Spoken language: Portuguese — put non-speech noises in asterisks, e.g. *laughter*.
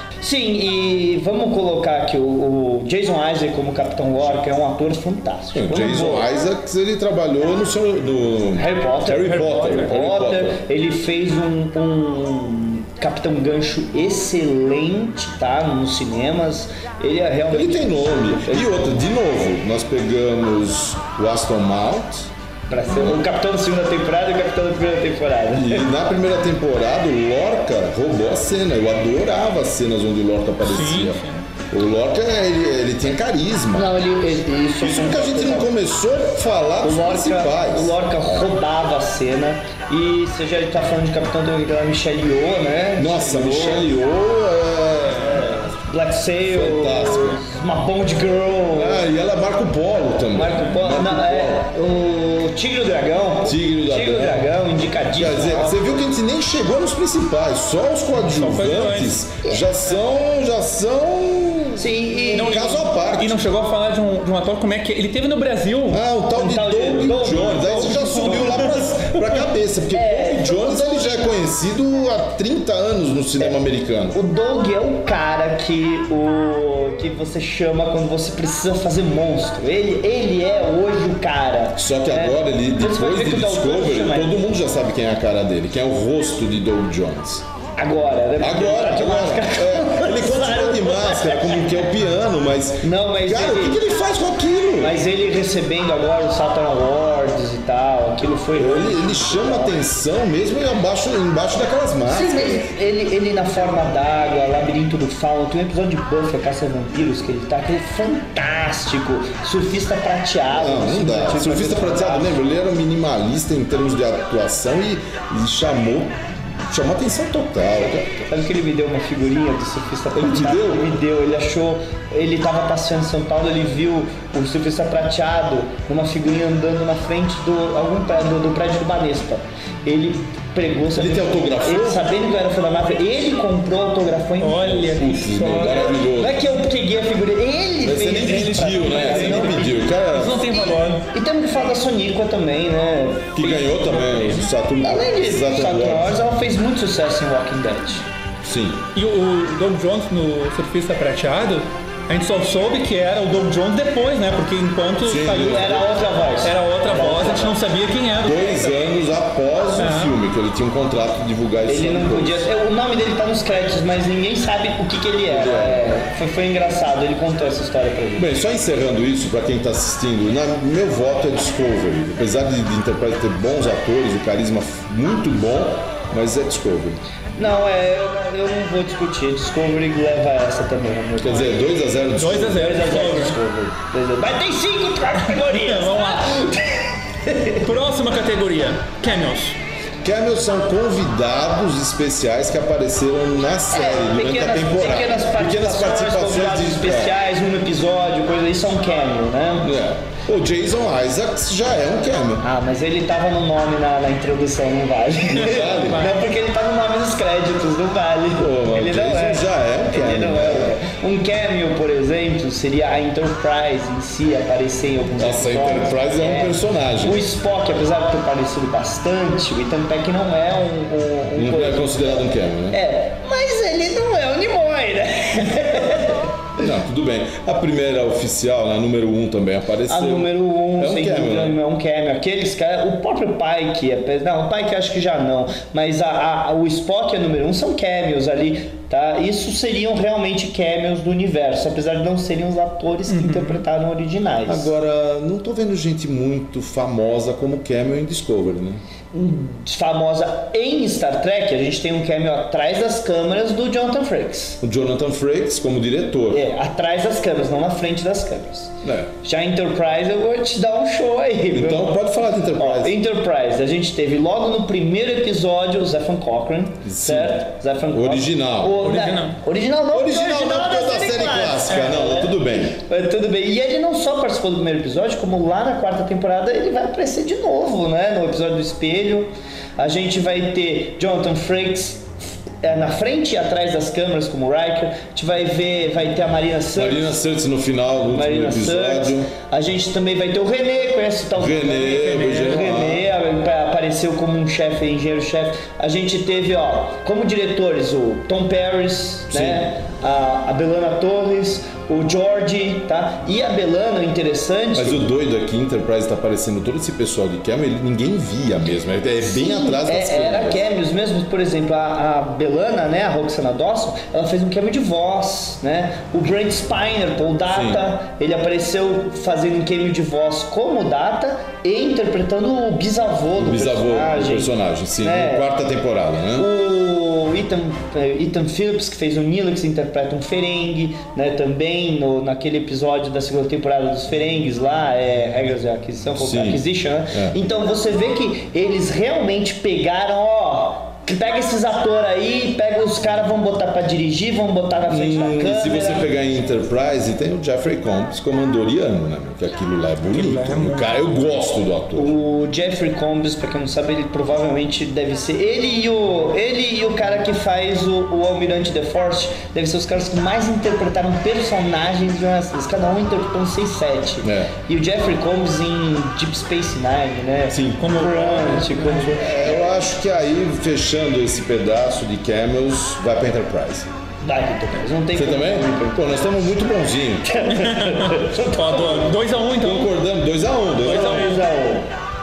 Sim, e vamos colocar aqui o, o Jason Isaac como Capitão Lorca é um ator fantástico. O Vamos Jason boa. Isaacs, ele trabalhou no seu. No... Harry Potter. Harry Potter. Harry Harry Potter. Potter. Ele fez um, um Capitão Gancho excelente, tá? Nos cinemas. Ele é realmente. Ele tem nome. E outra, de novo, nós pegamos o Aston Mount. Pra ser o capitão da segunda temporada e o capitão da primeira temporada. E na primeira temporada, o Lorca roubou a cena. Eu adorava as cenas onde o Lorca aparecia. Sim, O Lorca, ele, ele tinha carisma. Não, ele. ele isso é Isso que a gente não começou a falar O dos Lorca, principais. o Lorca roubava a cena. E você já tá falando de Capitão da Michelle Yeoh, né? Nossa, é, Michelle Yeoh Black Sail, Fantástica. uma Bond Girl, é... Ah, e ela é Marco Polo também. Marco Polo, não, é, o Tigre e o Dragão. Tigre e o Dragão. Tigre e o Dragão, indicadíssimo. Quer dizer, você viu que a gente nem chegou nos principais, só os coadjuvantes já são, já são Sim, e, um caso à E parte. não chegou a falar de um, de um ator como é que. Ele teve no Brasil. Ah, o tal Um de tal de Doug Doug Jones, aí você já subiu lá pra, pra cabeça, porque Doug Jones ele já é conhecido há 30 anos no cinema É. americano. o Doug é o cara que, o, que você chama quando você precisa fazer monstro. Ele, ele é hoje o cara. Só que né? agora ele, Então você vai depois ver de que o Doug Jones Discovery, chama ele. todo mundo já sabe quem é a cara dele, quem é o rosto de Doug Jones. Agora, né? Porque Agora, ele tá de agora. máscara. É, ele continua de máscara, como que é o piano, mas. Não, mas Cara, ele- o que, que ele faz com aquilo? Mas ele recebendo agora o Saturn Awards e tal, aquilo foi. Ele, ele chama atenção mesmo abaixo, embaixo daquelas Sim, máscaras. mas ele, ele na forma d'água, Labirinto do Fauno, tem um episódio de Buffy, a Caça a Vampiros, que ele tá, que é fantástico. Surfista prateado. Não, não dá. tipo, Surfista aquilo prateado, lembra? Ele era minimalista em termos de atuação e, e chamou, chamou atenção total. cara. Sabe que ele me deu uma figurinha do surfista Ele te prateado? deu? Ele me deu, ele achou. Ele tava passeando em São Paulo, ele viu o surfista prateado numa figurinha andando na frente do algum prédio, do, do prédio do Banespa. Ele pregou sabendo- te autografou? Ele, sabendo que eu era fã da Marvel, ele comprou, autografou em Olha que Putz, meu, história. maravilhoso. Não é que eu peguei a figurinha, ele Mas Você fez nem isso pra pediu, mim, né? cara, Você não nem pediu. Mas Cara, não tem valor. E temos que falar da Soniqua também, né? que ganhou também o Saturn. Além de Saturn Star Awards. Wars, ela fez muito sucesso em Walking Dead. Sim. E o, o Don Jones no Surfista Prateado, A gente só soube que era o Doug Jones depois, né? Porque enquanto Sim, saiu é. era, Era outra voz. outra voz, a gente não sabia quem era. Dois anos após o Aham. filme, que ele tinha um contrato de divulgar isso. Ah. Ele não depois. podia. é, O nome dele tá nos créditos, mas ninguém sabe o que, que ele era. É, foi, foi engraçado, ele contou essa história pra gente. Bem, só encerrando isso, para quem está assistindo, na- meu voto é Discovery. Apesar de, de Enterprise ter bons atores, o carisma f- muito bom, mas é Discovery. Não, é, eu, eu não vou discutir. Discovery leva essa também. no meu Quer dizer, 2 a 0 2 a 0 2 a 0 Discovery. Discovery. 2 a 0. Mas tem cinco *laughs* categorias! Vamos *laughs* lá. Próxima categoria, cameos. Camels é, são convidados especiais que apareceram na série durante a temporada. É, pequenas participações, convidados de- especiais, um episódio, coisa isso é um cameo, né? É. O Jason Isaacs já é um camel. Ah, mas ele tava no nome na, na introdução, não vale. Não vale? *laughs* Não, porque ele tá no nome dos créditos, não vale. Pô, ele não Jason é. já é um Ele cameo, não né? é. Um cameo, por exemplo, seria a Enterprise em si aparecer em alguns Nossa, a episódios. Enterprise é um personagem. O Spock, apesar de ter parecido bastante, o Ethan Peck não é um... um, um Não é coisa. considerado um camel, né? É, mas ele não é o Nimoy, né? Não, tudo bem. A primeira oficial, né, a número 1 um também apareceu. A número 1, um, É um sem cameo, dúvida, né? é um cameo. Aqueles caras, o próprio Pike, é, pe- não, o Pike acho que já não, mas a, a- o Spock é número 1, um, são cameos ali, tá? Isso seriam realmente cameos do universo, apesar de não serem os atores que interpretaram originais. Uhum. Agora, não tô vendo gente muito famosa como Camel em Discovery, né? Famosa em Star Trek, a gente tem um cameo atrás das câmeras do Jonathan Frakes. O Jonathan Frakes como diretor. É, atrás das câmeras, não na frente das câmeras. né? Já Enterprise, eu vou te dar um show aí. meu Então, pode falar de Ó, Enterprise. Enterprise, a gente teve logo no primeiro episódio o Zephan Cochrane, Sim. certo? Zephan Cochrane. Original. Original. Né? Original não, porque Original não, porque é da série clássica. não, né? tudo bem. Mas Tudo bem. E ele não só participou do primeiro episódio, como lá na quarta temporada ele vai aparecer de novo, né? No episódio do espelho. A gente vai ter Jonathan Frakes é, na frente e atrás das câmeras, como o Riker. A gente vai ver, vai ter a Marina Santos. Marina Sirtis no final do último Então, Marina Santos. episódio. A gente também vai ter o René, conhece o tal do René, é. René, René, René apa- apareceu como um chefe, engenheiro-chefe. A gente teve, ó, como diretores, o Tom Paris, Sim. né? A, a Belana Torres, o George, tá? E a Belana, o interessante. Mas o doido é que Enterprise tá aparecendo todo esse pessoal de Camel, ele- ninguém via mesmo. É é bem Sim, atrás das é, Era câmeras. né? cameos mesmo, por exemplo, a, a Belana, né, a Roxana Dawson, ela fez um cameo de voz, né? O Brent Spiner, pô, o Data, ele apareceu fazendo um cameo de voz como Data e interpretando o bisavô do O bisavô do personagem. personagem, sim. É. Na quarta temporada, né? O Ethan, eh, Ethan Phillips, que fez o Nilix, interpreta um Ferengue, né? Também no, naquele episódio da segunda temporada dos Ferengues lá, é Regras de Aquisição, como Sim. Acquisition, né? É. Então você vê que eles realmente pegaram, ó. que Pega esses atores aí, pega os caras, vão botar pra dirigir, vão botar na frente Hum, da e câmera. se você pegar em Enterprise, tem o Jeffrey Combs como Andoriano, né? meu? Que aquilo lá é bonito. O cara, eu gosto do ator. O Jeffrey Combs, pra quem não sabe, ele provavelmente deve ser. Ele e o, ele e o cara que faz o, o Almirante The Force devem ser os caras que mais interpretaram personagens de uma série. Cada um interpretou uns 6, 7. É. E o Jeffrey Combs em Deep Space Nine, né? Sim, como Grant, como. Eu acho que aí, fechando esse pedaço de Camels, vai pra Enterprise. Vai, Peter Combs, não tem Você como. também? Pô, nós estamos muito bonzinhos. Então tá. Ó, 2 a 1 um, então. Concordamos, 2 a 1 um, dois a um. Dois a um.